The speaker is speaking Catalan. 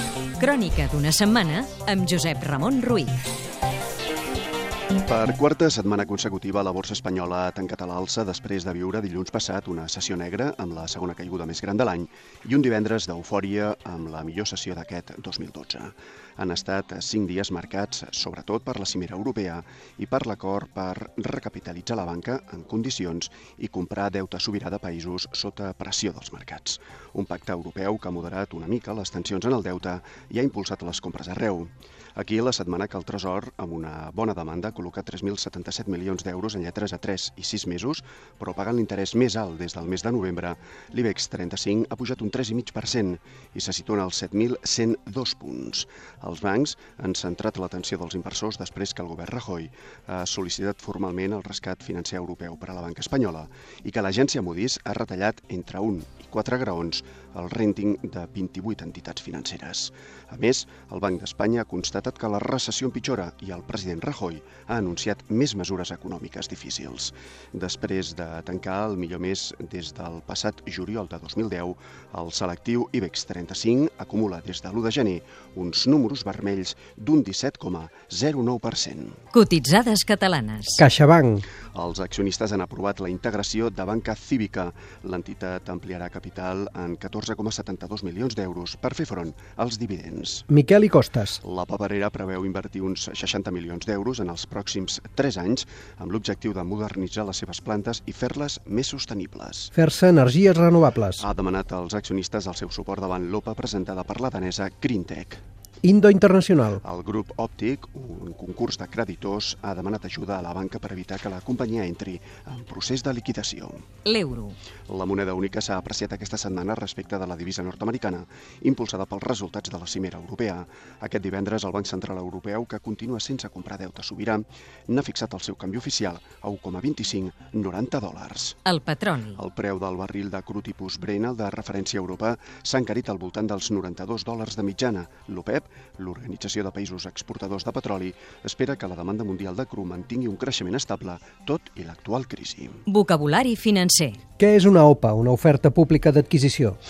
Crònica d'una setmana amb Josep Ramon Ruiz. Per quarta setmana consecutiva, la borsa espanyola ha tancat a l'alça després de viure dilluns passat una sessió negra amb la segona caiguda més gran de l'any i un divendres d'eufòria amb la millor sessió d'aquest 2012. Han estat cinc dies marcats sobretot per la cimera europea i per l'acord per recapitalitzar la banca en condicions i comprar deute sobirà de països sota pressió dels mercats. Un pacte europeu que ha moderat una mica les tensions en el deute i ha impulsat les compres arreu. Aquí, la setmana que el Tresor, amb una bona demanda, ha col·locat 3.077 milions d'euros en lletres a 3 i 6 mesos, però pagant l'interès més alt des del mes de novembre, l'IBEX 35 ha pujat un 3,5% i se situa als 7.102 punts. Els bancs han centrat l'atenció dels inversors després que el govern Rajoy ha sol·licitat formalment el rescat financer europeu per a la banca espanyola i que l'agència Moody's ha retallat entre 1 i 4 graons el renting de 28 entitats financeres. A més, el Banc d'Espanya ha constatat que la recessió empitjora i el president Rajoy ha anunciat més mesures econòmiques difícils. Després de tancar el millor mes des del passat juliol de 2010, el selectiu IBEX 35 acumula des de l'1 de gener uns números vermells d'un 17,09%. Cotitzades catalanes. CaixaBank. Els accionistes han aprovat la integració de Banca Cívica. L'entitat ampliarà capital en 14,72 milions d'euros per fer front als dividends. Miquel i Costes. La paperera preveu invertir uns 60 milions d'euros en els pròxims 3 anys amb l'objectiu de modernitzar les seves plantes i fer-les més sostenibles. Fer-se energies renovables. Ha demanat als accionistes el seu suport davant l'OPA presentada per la danesa Greentech. Indo Internacional. El grup Òptic, un concurs de creditors, ha demanat ajuda a la banca per evitar que la companyia entri en procés de liquidació. L'euro. La moneda única s'ha apreciat aquesta setmana respecte de la divisa nord-americana, impulsada pels resultats de la cimera europea. Aquest divendres, el Banc Central Europeu, que continua sense comprar deute sobirà, n'ha fixat el seu canvi oficial a 1,2590 dòlars. El petroli. El preu del barril de cru tipus Brent, el de referència a Europa, s'ha encarit al voltant dels 92 dòlars de mitjana. L'OPEP, l'Organització de Països Exportadors de Petroli, espera que la demanda mundial de cru mantingui un creixement estable, tot i l'actual crisi. Vocabulari financer. Què és una OPA, una oferta pública d'adquisició?